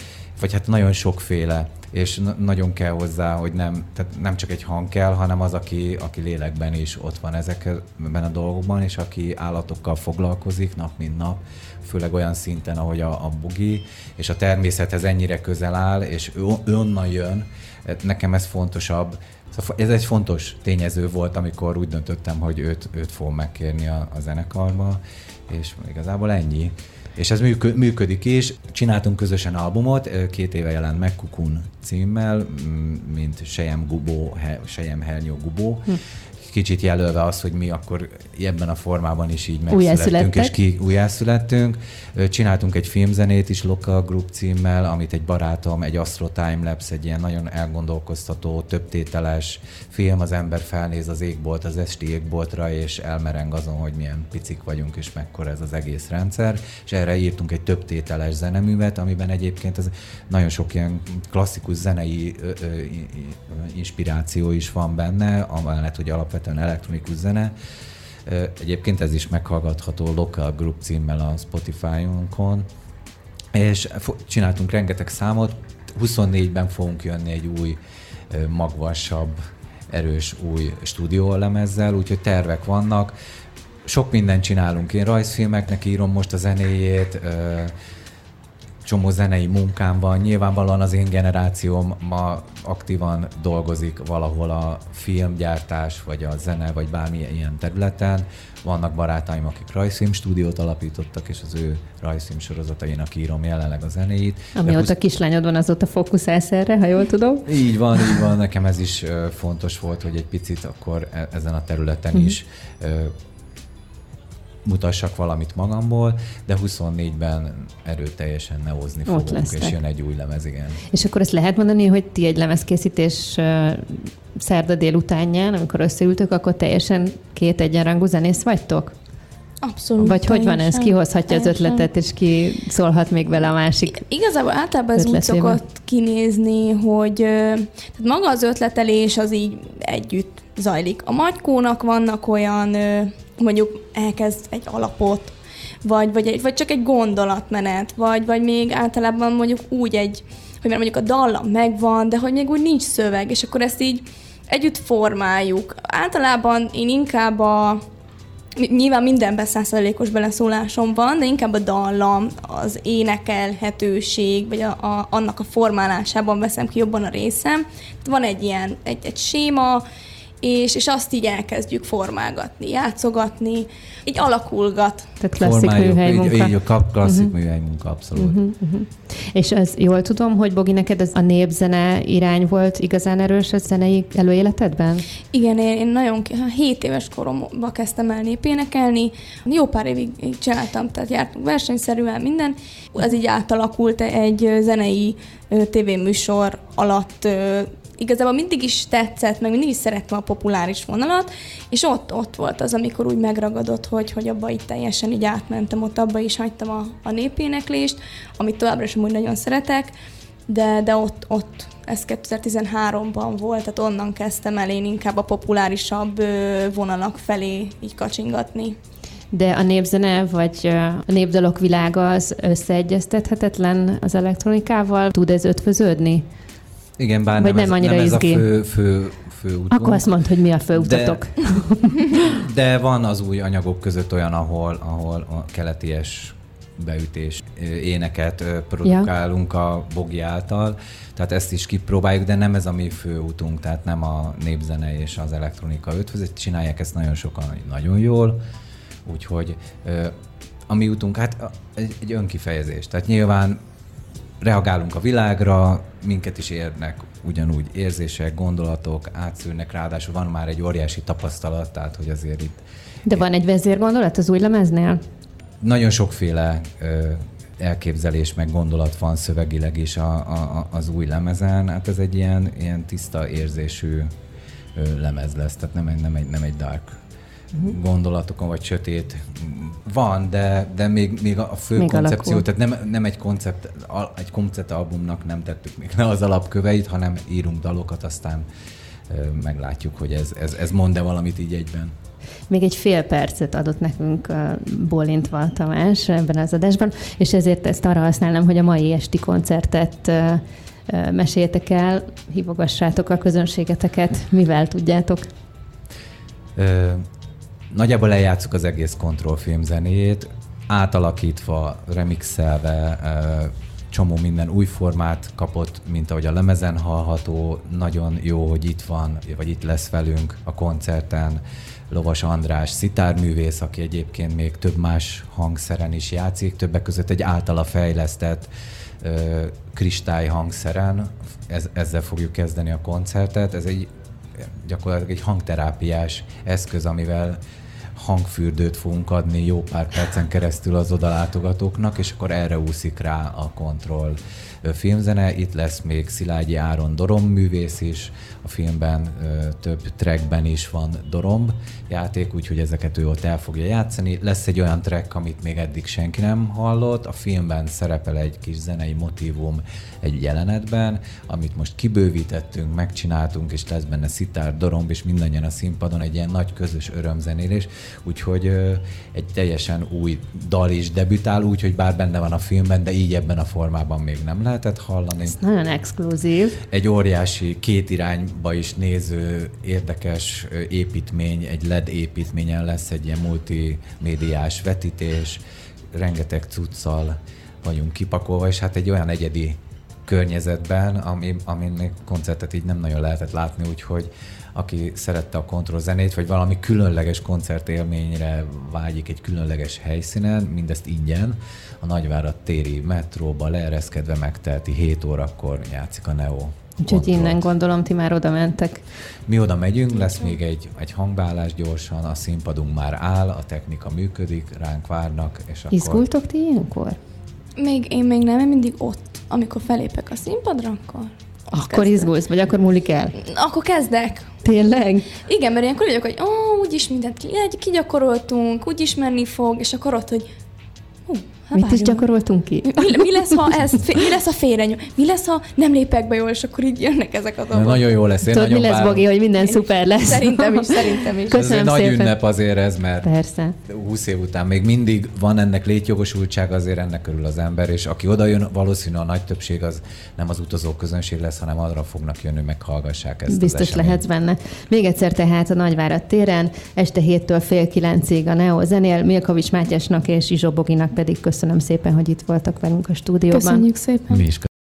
vagy hát nagyon sokféle és nagyon kell hozzá, hogy nem, tehát nem csak egy hang kell, hanem az, aki, aki lélekben is ott van ezekben a dolgokban, és aki állatokkal foglalkozik nap mint nap, főleg olyan szinten, ahogy a, a bugi, és a természethez ennyire közel áll, és ő, ő onnan jön, nekem ez fontosabb, Szóval ez egy fontos tényező volt, amikor úgy döntöttem, hogy őt, őt fogom megkérni a, a zenekarba, és igazából ennyi. És ez működik is. Csináltunk közösen albumot, két éve jelent meg Kukun címmel, mint Sejem Gubó, Sejem Hernyó Gubó, hm kicsit jelölve az, hogy mi akkor ebben a formában is így megszülettünk, és ki újjászülettünk. Csináltunk egy filmzenét is Local Group címmel, amit egy barátom, egy Astro Timelapse, egy ilyen nagyon elgondolkoztató, többtételes film, az ember felnéz az égbolt, az esti égboltra, és elmereng azon, hogy milyen picik vagyunk, és mekkora ez az egész rendszer. És erre írtunk egy többtételes zeneművet, amiben egyébként ez nagyon sok ilyen klasszikus zenei ö, ö, inspiráció is van benne, amellett, hogy alapvetően alapvetően elektronikus zene. Egyébként ez is meghallgatható Local Group címmel a Spotify-unkon. És csináltunk rengeteg számot, 24-ben fogunk jönni egy új, magvasabb, erős új stúdiólemezzel, úgyhogy tervek vannak. Sok mindent csinálunk. Én rajzfilmeknek írom most a zenéjét, csomó zenei munkám van. Nyilvánvalóan az én generációm ma aktívan dolgozik valahol a filmgyártás, vagy a zene, vagy bármilyen ilyen területen. Vannak barátaim, akik rajzfilm stúdiót alapítottak, és az ő rajzfilm sorozatainak írom jelenleg a zenéit. Amióta husz... kislányod van, azóta fókuszálsz erre, ha jól tudom? Így van, így van. Nekem ez is fontos volt, hogy egy picit akkor e- ezen a területen uh-huh. is mutassak valamit magamból, de 24-ben erőteljesen neozni fogunk, lesztek. és jön egy új lemez, igen. És akkor azt lehet mondani, hogy ti egy lemezkészítés szerda délutánján, amikor összeültök, akkor teljesen két egyenrangú zenész vagytok? Abszolút. Vagy hogy van ez? teljesen, Ki hozhatja az teljesen. ötletet, és ki szólhat még vele a másik? Igazából általában ez úgy szokott kinézni, hogy tehát maga az ötletelés az így együtt zajlik. A magykónak vannak olyan, mondjuk elkezd egy alapot, vagy, vagy, egy, vagy csak egy gondolatmenet, vagy, vagy még általában mondjuk úgy egy, hogy már mondjuk a dallam megvan, de hogy még úgy nincs szöveg, és akkor ezt így együtt formáljuk. Általában én inkább a, Nyilván mindenben százszerzelékos beleszólásom van, de inkább a dallam, az énekelhetőség, vagy a, a, annak a formálásában veszem ki jobban a részem. Van egy ilyen, egy, egy séma, és, és azt így elkezdjük formálgatni, játszogatni, így alakulgat. Tehát klasszik műhely munka. Így, így a kap- klasszik uh-huh. műhely munka, abszolút. Uh-huh. És az jól tudom, hogy Bogi, neked az a népzene irány volt igazán erős a zenei előéletedben? Igen, én, én nagyon, ki- 7 éves koromban kezdtem el népénekelni. Jó pár évig csináltam, tehát jártunk versenyszerűen, minden. Az így átalakult egy ö, zenei tévéműsor alatt. Igazából mindig is tetszett, meg mindig is szerettem a populáris vonalat, és ott, ott volt az, amikor úgy megragadott, hogy, hogy abba így teljesen így átmentem, ott abba is hagytam a, a népéneklést, amit továbbra is úgy nagyon szeretek, de, de ott, ott ez 2013-ban volt, tehát onnan kezdtem el én inkább a populárisabb vonalak felé így kacsingatni. De a népzene vagy a népdalok világa az összeegyeztethetetlen az elektronikával? Tud ez ötvöződni? Igen, bár Vagy nem, nem ez, annyira nem ez a fő, fő, fő útunk. Akkor azt mondd, hogy mi a főutatok. De van az új anyagok között olyan, ahol, ahol a keleties beütés éneket produkálunk a Bogi által, tehát ezt is kipróbáljuk, de nem ez a mi fő útunk, tehát nem a népzene és az elektronika ötvözet, csinálják ezt nagyon sokan nagyon jól, úgyhogy a mi útunk hát egy, egy önkifejezés, tehát nyilván reagálunk a világra, minket is érnek ugyanúgy érzések, gondolatok, átszűrnek, ráadásul van már egy óriási tapasztalat, tehát hogy azért itt De van egy vezérgondolat az új lemeznél? nagyon sokféle ö, elképzelés, meg gondolat van szövegileg is a, a, az új lemezen. Hát ez egy ilyen, ilyen tiszta érzésű ö, lemez lesz, tehát nem egy, nem egy, nem egy dark gondolatokon, vagy sötét van, de, de még, még a fő Még koncepció, alakul. tehát nem, nem egy koncept, egy konceptalbumnak nem tettük még le az alapköveit, hanem írunk dalokat, aztán meglátjuk, hogy ez, ez, ez mond-e valamit így egyben. Még egy fél percet adott nekünk bólintva Tamás ebben az adásban, és ezért ezt arra használnám, hogy a mai esti koncertet meséltek el, hívogassátok a közönségeteket, mivel tudjátok. Ö, nagyjából lejátszuk az egész kontrollfilm zenéjét, átalakítva, remixelve, csomó minden új formát kapott, mint ahogy a lemezen hallható. Nagyon jó, hogy itt van, vagy itt lesz velünk a koncerten. Lovas András szitárművész, aki egyébként még több más hangszeren is játszik, többek között egy általa fejlesztett kristály hangszeren. Ez, ezzel fogjuk kezdeni a koncertet. Ez egy gyakorlatilag egy hangterápiás eszköz, amivel hangfürdőt fogunk adni jó pár percen keresztül az odalátogatóknak, és akkor erre úszik rá a kontroll filmzene. Itt lesz még Szilágyi Áron Dorom művész is, a filmben több trackben is van Dorom játék, úgyhogy ezeket ő ott el fogja játszani. Lesz egy olyan track, amit még eddig senki nem hallott, a filmben szerepel egy kis zenei motívum egy jelenetben, amit most kibővítettünk, megcsináltunk, és lesz benne szitár, doromb, és mindannyian a színpadon egy ilyen nagy közös örömzenélés, úgyhogy egy teljesen új dal is debütál, úgyhogy bár benne van a filmben, de így ebben a formában még nem lehetett hallani. Ez nagyon exkluzív. Egy óriási, két irányba is néző, érdekes építmény, egy LED építményen lesz egy ilyen multimédiás vetítés, rengeteg cuccal vagyunk kipakolva, és hát egy olyan egyedi környezetben, ami, amin még koncertet így nem nagyon lehetett látni, úgyhogy aki szerette a kontroll zenét, vagy valami különleges koncertélményre vágyik egy különleges helyszínen, mindezt ingyen, a Nagyvárad téri metróba leereszkedve megtelti 7 órakor játszik a Neo Úgyhogy innen gondolom, ti már oda mentek. Mi oda megyünk, lesz még egy, egy hangbálás gyorsan, a színpadunk már áll, a technika működik, ránk várnak, és akkor... Izgultok ti ilyenkor? Még, én még nem, én mindig ott, amikor felépek a színpadra, akkor... Akkor kezdek. izgulsz, vagy akkor múlik el? Akkor kezdek. Tényleg? Igen, mert ilyenkor vagyok, hogy ó, úgyis mindent ki- kigyakoroltunk, úgyis menni fog, és akkor ott, hogy Mit is gyakoroltunk ki? Mi, mi, lesz, ha ez, mi lesz, ha félrenyom? Mi lesz, ha nem lépek be jól, és akkor így jönnek ezek a dolgok? nagyon jó lesz. Én Tudod, mi lesz, várom. Bogi, hogy minden szuper lesz? Szerintem is, szerintem is. Köszönöm ez egy nagy szépen. ünnep azért ez, mert Persze. 20 év után még mindig van ennek létjogosultság, azért ennek körül az ember, és aki oda jön, valószínű a nagy többség az nem az utazó közönség lesz, hanem arra fognak jönni, meghallgassák ezt Biztos lehetsz benne. Még egyszer tehát a Nagyvárad téren, este héttől fél kilencig a Neo zenél, Milkovics Mátyásnak és Izsó Boginak pedig köszönöm szépen, hogy itt voltak velünk a stúdióban. Köszönjük szépen. Mi is